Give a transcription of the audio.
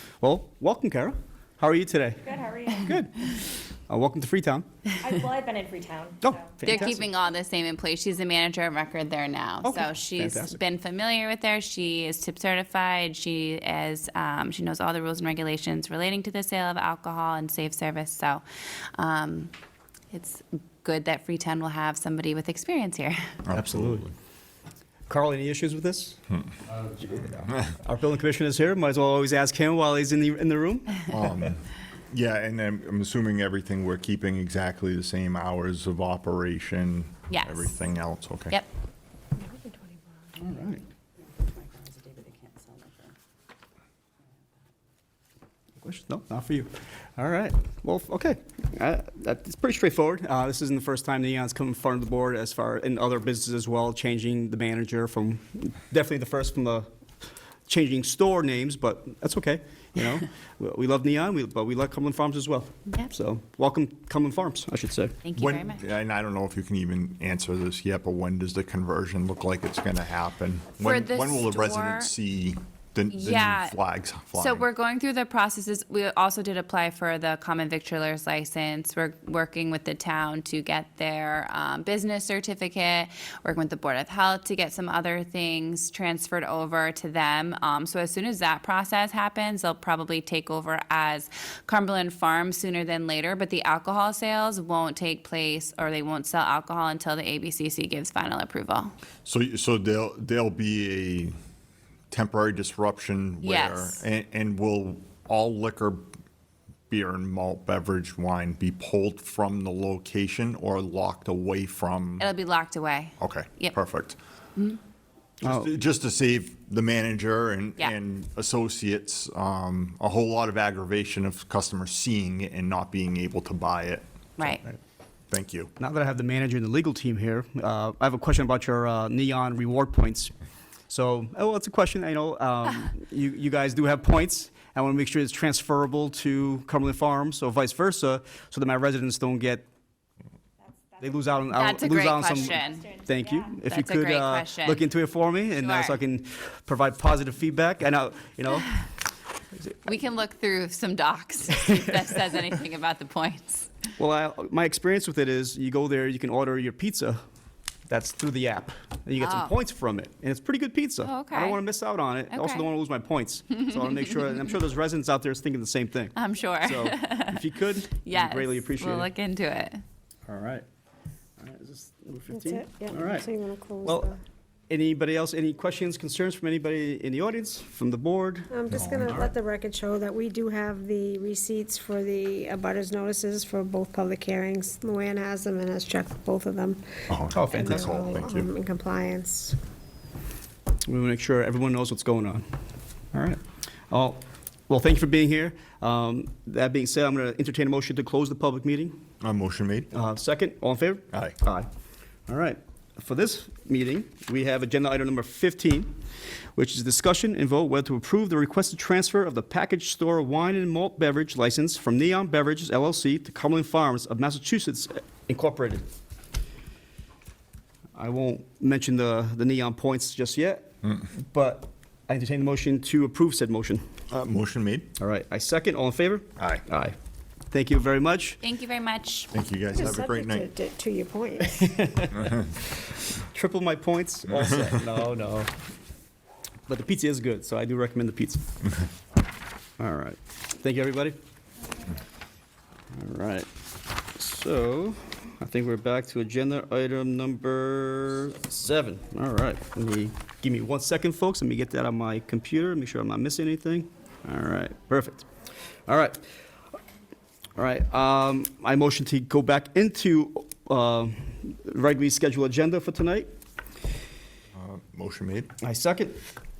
Well, welcome, Kara. How are you today? Good, how are you? Good. Uh, welcome to Freetown. I, well, I've been in Freetown. Oh, so. They're fantastic. keeping all the same in place. She's the manager of record there now. Okay, So she's fantastic. been familiar with her. She is tip certified. She is, um, she knows all the rules and regulations relating to the sale of alcohol and safe service. So, um, it's good that Freetown will have somebody with experience here. Absolutely. Carl, any issues with this? Our building commissioner is here. Might as well always ask him while he's in the in the room. Um, Yeah, and I'm I'm assuming everything, we're keeping exactly the same hours of operation? Yes. Everything else, okay. Yep. All right. Questions? No, not for you. All right. Well, f- okay. Uh, that- It's pretty straightforward. Uh, This isn't the first time Neon's come in front of the board as far, in other businesses as well, changing the manager from, definitely the first from the, changing store names, but that's okay, you know? We- We love Neon, we- but we love Cumberland Farms as well. Yep. So, welcome Cumberland Farms, I should say. Thank you When- very much. And I don't know if you can even answer this yet, but when does the conversion look like it's going to happen? When- the When will the residents store- see the the Yeah. new flags flying? So we're going through the processes. We also did apply for the common victualer's license. We're working with the town to get their um, business certificate, working with the Board of Health to get some other things transferred over to them. Um, So as soon as that process happens, they'll probably take over as Cumberland Farm sooner than later. But the alcohol sales won't take place, or they won't sell alcohol until the ABCC gives final approval. So, you- so there'll, there'll be a temporary disruption where, Yes. and, and will all liquor, beer and malt beverage, wine be pulled from the location or locked away from? It'll be locked away. Okay, Yep. perfect. Mm-hmm. Just to- Just to save the manager and, Yeah. and associates, um, a whole lot of aggravation of customers seeing it and not being able to buy it. Right. Thank you. Now that I have the manager and the legal team here, uh, I have a question about your uh, neon reward points. So, oh, well, it's a question. I know um, you, you guys do have points. I want to make sure it's transferable to Cumberland Farms, so vice versa, so that my residents don't get they lose out on. I That's a lose great out on question. Some, thank you. If you That's a could great uh, question. look into it for me, and uh, so Sure. I can provide positive feedback. And I, you know, We can look through some docs to see if that says anything about the points. Well, I, my experience with it is you go there, you can order your pizza. That's through the app. And you get Oh. some points from it. And it's pretty good pizza. Oh, I okay. don't want to miss out on it. I also Okay. don't want to lose my points. So I want to make sure, and I'm sure there's residents out there that's thinking the same thing. I'm sure. So if you could, it'd be yes, greatly appreciate We'll it. look into it. All right. All right, is this number 15? That's it, yeah. All right. So you want to close Well, the- Anybody else, any questions, concerns from anybody in the audience, from the board? I'm just going to let the record show that we do have the receipts for the abutters notices for both public hearings. Luann has them and has checked both of them. Oh, fantastic. They're all, Thank you. um, In compliance. We want to make sure everyone knows what's going on. All right. Oh, well, thank you for being here. Um, That being said, I'm going to entertain a motion to close the public meeting. Uh, motion made? Uh, Second, all in favor? Aye. Aye. All right. For this meeting, we have agenda item number 15, which is discussion and vote whether to approve the requested transfer of the package store wine and malt beverage license from Neon Beverages LLC to Cumberland Farms of Massachusetts Incorporated. I won't mention the, the neon points just yet, Mm. but I entertain the motion to approve said motion. Uh, motion made? All right, I second, all in favor? Aye. Aye. Thank you very much. Thank you very much. Thank you guys. Have a great night. Subject To to- to your point. Triple my points, all set. No, no. But the pizza is good, so I do recommend the pizza. All right. Thank you, everybody. All right. So I think we're back to agenda item number seven. All right. Let me, give me one second, folks. Let me get that on my computer, make sure I'm not missing anything. All right, perfect. All right. All right, um, I motion to go back into, um, regularly scheduled agenda for tonight. Motion made? I second.